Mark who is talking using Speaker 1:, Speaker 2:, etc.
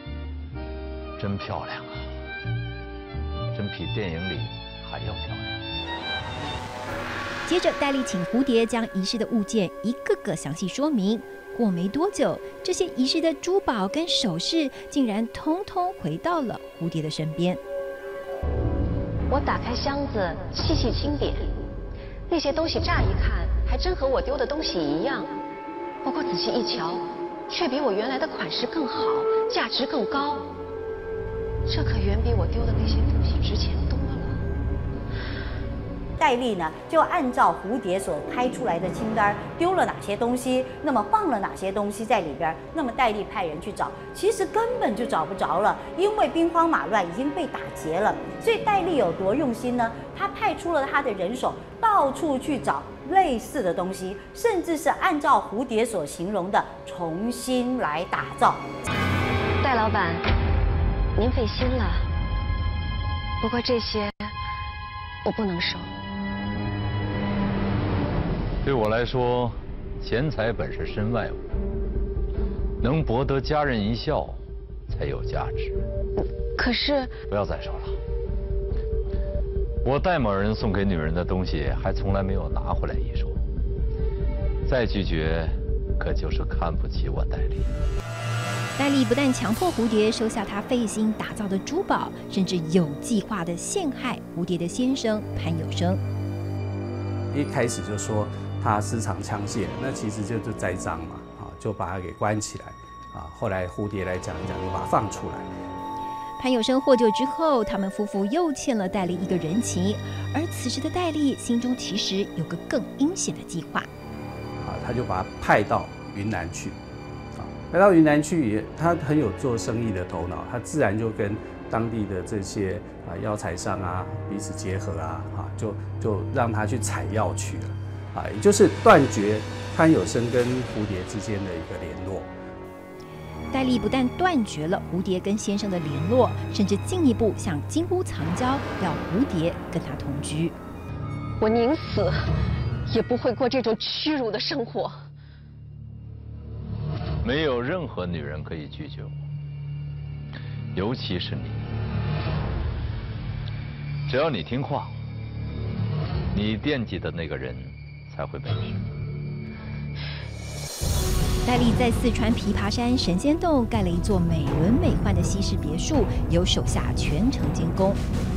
Speaker 1: 真漂亮啊！真比电影里。还要漂亮。
Speaker 2: 接着，戴笠请蝴蝶将遗失的物件一个个详细说明。过没多久，这些遗失的珠宝跟首饰竟然通通回到了蝴蝶的身边。
Speaker 3: 我打开箱子，细细清点，那些东西乍一看还真和我丢的东西一样。不过仔细一瞧，却比我原来的款式更好，价值更高。这可远比我丢的那些东西值钱多。
Speaker 4: 戴笠呢，就按照蝴蝶所开出来的清单，丢了哪些东西，那么放了哪些东西在里边，那么戴笠派人去找，其实根本就找不着了，因为兵荒马乱已经被打劫了。所以戴笠有多用心呢？他派出了他的人手，到处去找类似的东西，甚至是按照蝴蝶所形容的重新来打造。
Speaker 3: 戴老板，您费心了。不过这些我不能收。
Speaker 1: 对我来说，钱财本是身外物，能博得家人一笑，才有价值。
Speaker 3: 可是，
Speaker 1: 不要再说了。我戴某人送给女人的东西，还从来没有拿回来一说。再拒绝，可就是看不起我戴笠。
Speaker 2: 戴笠不但强迫蝴蝶收下他费心打造的珠宝，甚至有计划的陷害蝴蝶的先生潘有生。
Speaker 5: 一开始就说。他私藏枪械，那其实就是栽赃嘛，啊，就把他给关起来，啊，后来蝴蝶来讲一讲，就把他放出来。
Speaker 2: 潘有生获救之后，他们夫妇又欠了戴笠一个人情，而此时的戴笠心中其实有个更阴险的计划，
Speaker 5: 啊，他就把他派到云南去，啊，派到云南去也，他很有做生意的头脑，他自然就跟当地的这些啊药材商啊彼此结合啊，啊，就就让他去采药去了。啊，也就是断绝潘有生跟蝴蝶之间的一个联络。
Speaker 2: 戴笠不但断绝了蝴蝶跟先生的联络，甚至进一步向金屋藏娇，要蝴蝶跟他同居。
Speaker 3: 我宁死也不会过这种屈辱的生活。
Speaker 1: 没有任何女人可以拒绝我，尤其是你。只要你听话，你惦记的那个人。才会被事。
Speaker 2: 戴笠在四川琵琶山神仙洞盖了一座美轮美奂的西式别墅，由手下全程监工。